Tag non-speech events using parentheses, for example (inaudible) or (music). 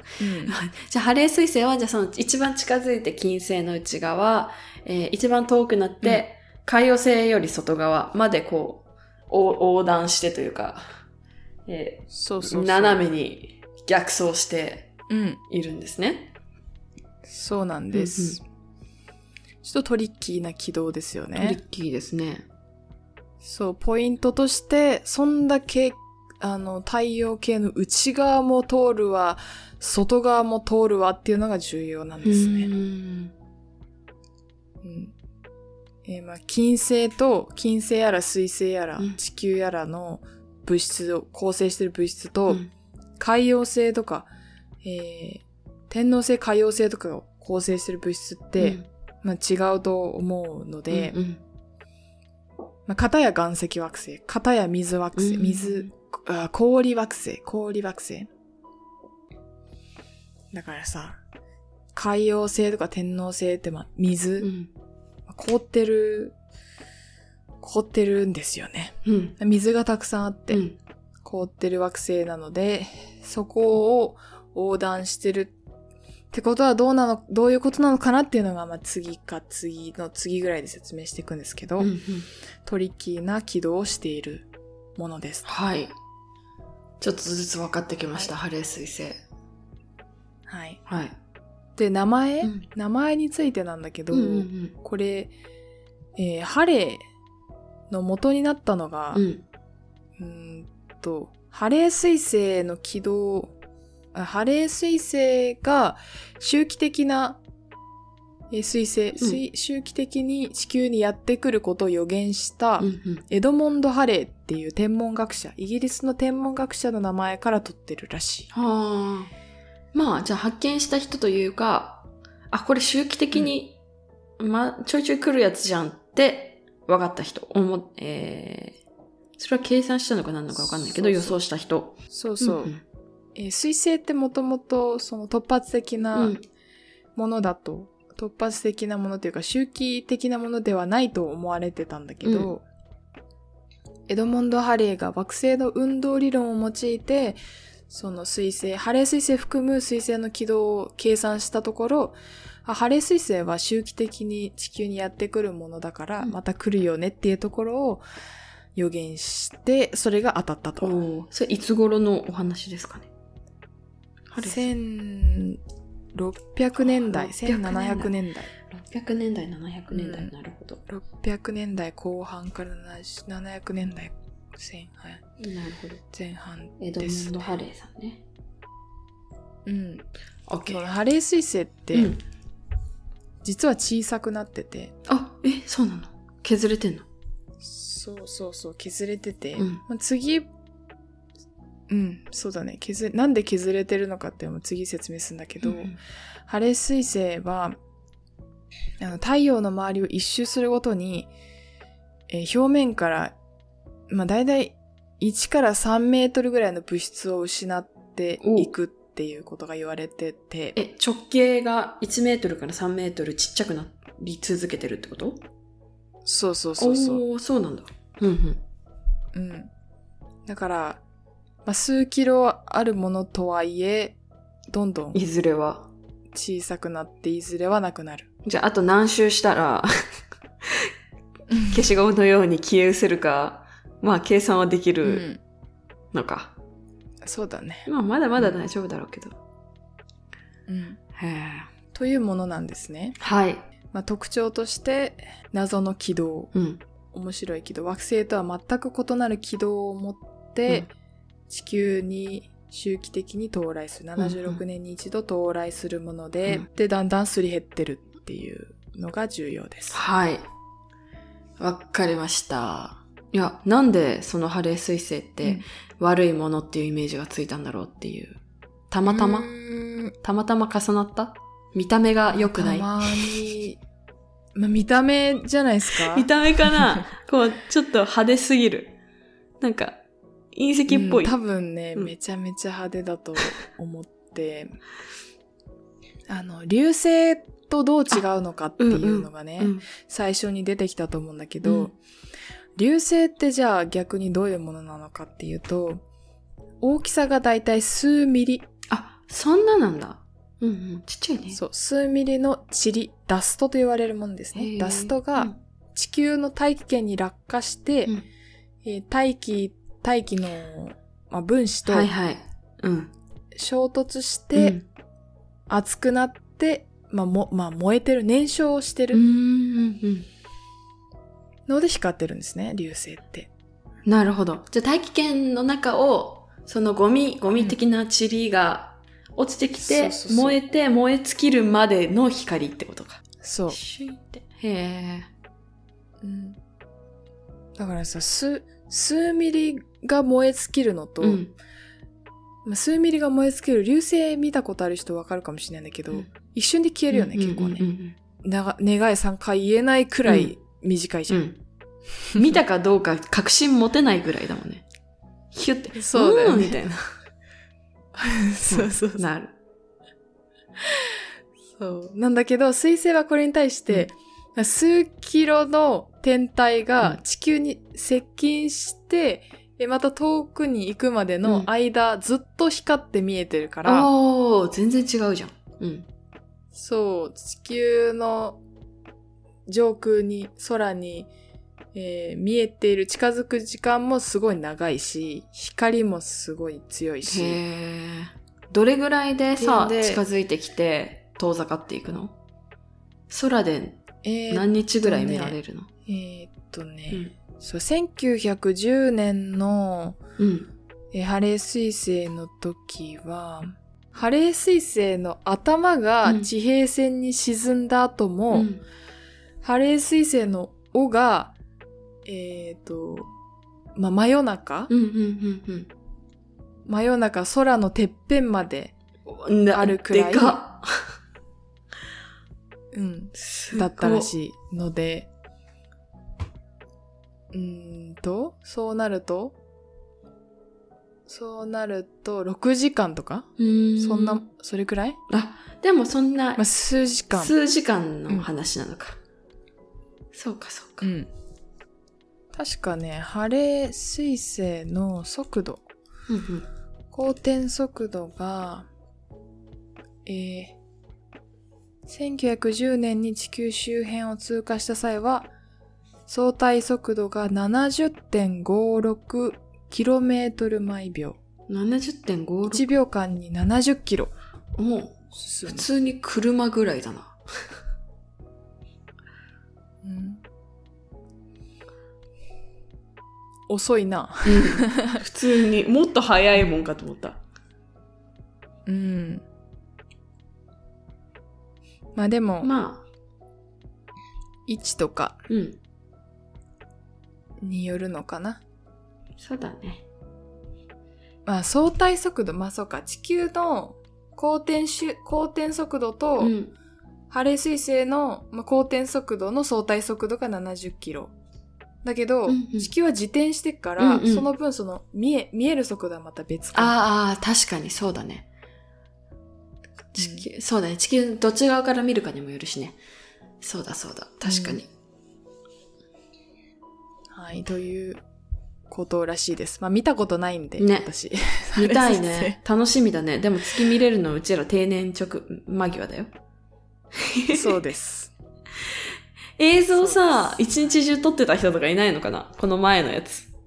うん。じゃあ、ハレー彗星は、じゃあその一番近づいて金星の内側、えー一番遠くなって、海洋星より外側までこう、お横断してというか、えーそうそうそう。斜めに逆走してうん。いるんですね。そうなんです。ちょっとトリッキーな軌道ですよトリね。ッキーですね。そう、ポイントとして、そんだけ、あの、太陽系の内側も通るわ、外側も通るわっていうのが重要なんうですね。ーんうんえーまあ、金星と金星やら水星やらうん地球やらの物質を構成してる物質うと、ん海洋星とか、えー天王星海洋星とかを構成してる物質って、まあ、違うと思うので、うんうんまあ、片や岩石惑星片や水惑星、うん水あ氷惑星氷惑星だからさ海洋星とか天王星って、まあ、水、うん凍ってる、凍ってるんですよね。うん水がたくさんあって、うん凍ってる惑星なので、そこを横断してるってことはどうなの、どういうことなのかなっていうのが、まあ、次か次の次ぐらいで説明していくんですけど、うんうんトリッキーな軌道をしているものです。はいちょっとずつ分かってきました、ハレー彗星はい。はいで、名前、うん名前についてなんだけど、うんうんこれ、えーハレーの元になったのが、うんうんうーんと、ハレー彗星の軌道、あハレー彗星が周期的な、えー彗星、水周期的に地球にやってくることを予言した、うんうんエドモンド・ハレーっていう天文学者、イギリスの天文学者の名前から取ってるらしい。はあまあじゃあ発見した人というかあこれ周期的に、ま、ちょいちょい来るやつじゃんって分かった人思っえーそれは計算したのか何なのか分かんないけどそうそう予想した人そうそう。んんえー彗星ってもともとその突発的うなんものだと、突発的なものというか周期的なものではないと思われてたんだけど、エドモンド・ハレーが惑星の運動理論を用いてその彗星ハレー彗星含む彗星の軌道を計算したところあハレー彗星は周期的に地球にやってくるものだからうんまた来るよねっていうところを予言してそれが当たったと。おーそれいつ頃のお話ですかねハレー1600年代1700年代600年代700年代、なるほど600年代後半から70 700年代前半なるほど前半エドでモす、ンド・ね。ハレーさんねうん、オッケこのーハレー彗星って、うん、実は小さくなっててあえそうなの削れてんのそうそうそう削れてて、うんまあ次うんそうだね削れなんで削れてるのかっていうのも次説明するんだけど、うんハレー彗星はあの太陽の周りを一周するごとに、えー表面から、まあ、大体1から3メートルぐらいの物質を失っていくっていうことが言われててえ直径が1メートルから3メートルちっちゃくなり続けてるってことそうそうそうそう、おーそうなんだうんうんうん、だから、まあ、数キロあるものとはいえどんどんいずれは小さくなっていずれはなくなるじゃああと何周したら (laughs) 消しゴムのように消え失せるかまあ計算はできうるん、のか、そうだね、まあまだまだ大丈夫だろうけどうん、へえというものなんですね、はいまあ、特徴として謎の軌道うん面白い軌道惑星とは全く異なる軌道を持って、うん地球に周期的に到来する76年に一度到来するもので、うんでだんだんすり減ってるっていうのが重要です。はいわかりましたいやなんでそのハレー彗星って悪いものっていうイメージがついたんだろうっていうたまたま、うーんたまたま重なった見た目が良くたないまに、まあ、見た目じゃないですか見た目かなこう、ちょっと派手すぎる。なんか、隕石っぽい。うん多分ね、うんめちゃめちゃ派手だと思って (laughs) あの流星とどう違うのかっていうのがね、うん最初に出てきたと思うんだけど、うん流星ってじゃあ逆にどういうものなのかっていうと大きさがだいたい数ミリ、あ、そんななんだ。うんうん。ちっちゃいね。そう数ミリの塵ダストと言われるものですへねーダストが、地球の大気圏に落下して、うんえー大気大気の、まあ、分子うんとはいはい。うん。衝突して、熱くなって、まあもまあ、燃えてる燃焼をしてうん、うるんうんので光ってるんですね流星って。うん。なるほど。じゃあ大気圏の中を、そのゴミ、ゴミ的な塵が落ちてきて、そうそうそう燃えて、燃え尽きるまでの光ってことか。そうシュイって。へえ。うん、だからさ数数ミリが燃え尽きるのと、うん。まあ数ミリが燃え尽きる流星見たことある人わかるかもしれないんだけど、うん一瞬で消えるよね、結構ね、うんうん長願い3回言えないくらい短いじうゃんん、うん。うん見たかどうか確信持てないぐらいだもんね。ヒュって。そうだよねんみたいな。 (laughs) そうそう (laughs) そうなる。そうなんだけど彗星はこれに対して、数キロの天体うがん地球に接近して、えまた遠くに行くまでの間、ずっと光って見えてるからおー、全然違うじゃん。うん。そう、地球の上空に、空に、えー見えている近づく時間もすごい長いし、光もすごい強いへし、え。どれぐらいでさ、で近づいてきて、遠ざかっていくの空でえー何日ぐらい見られるの、えーっとね、そう、1910年の、うん。うん。えーハレー彗星の時は、ハレー彗星の頭が地平線に沈んだ後うも、んハレー彗星の尾が、えーっと、まあ、真夜中、うんうんうん真夜中空のてっぺんまで、うん。なあるくらいでかっうん、だったらしいので、うーんと、そうなると、そうなると、6時間とか、うーそんな、それくらい、あ、でもそんなまあ、数時間。数時間の話なのか。そうかそううか。ん。確かね、ハレー彗星の速度、うんうん公転速度が、えー、1910年に地球周辺を通過した際は、相対速度が 70.56km 毎秒。1 70.56秒間に70キロもう進普む。通に車ぐらいだなうん遅いな。普通にもっと速いもんかと思ったうん。まあでも、まあ位置とかうんによるのかな。そうだねまあ、相対速度、まあそうか、地球の公転し公転速度と、うんハレー彗星の、まあ、公転速度の相対速度が70キロ。だけど、うんうん地球は自転してっから、うんうんその分その見え、見える速度はまた別か。あーあー確かにそうだね地球、そうだね地球どっち側から見るかにもよるしねそうだそうだ確かに、はい、ということらしいです。まあ見たことないんで、ね私。 (laughs) 見たいハレー彗ね楽しみだねでも月見れるのうちら定年直間際だよ星。そうです。映像さそうで一日中撮ってた人とかいないのかなこの前のやつ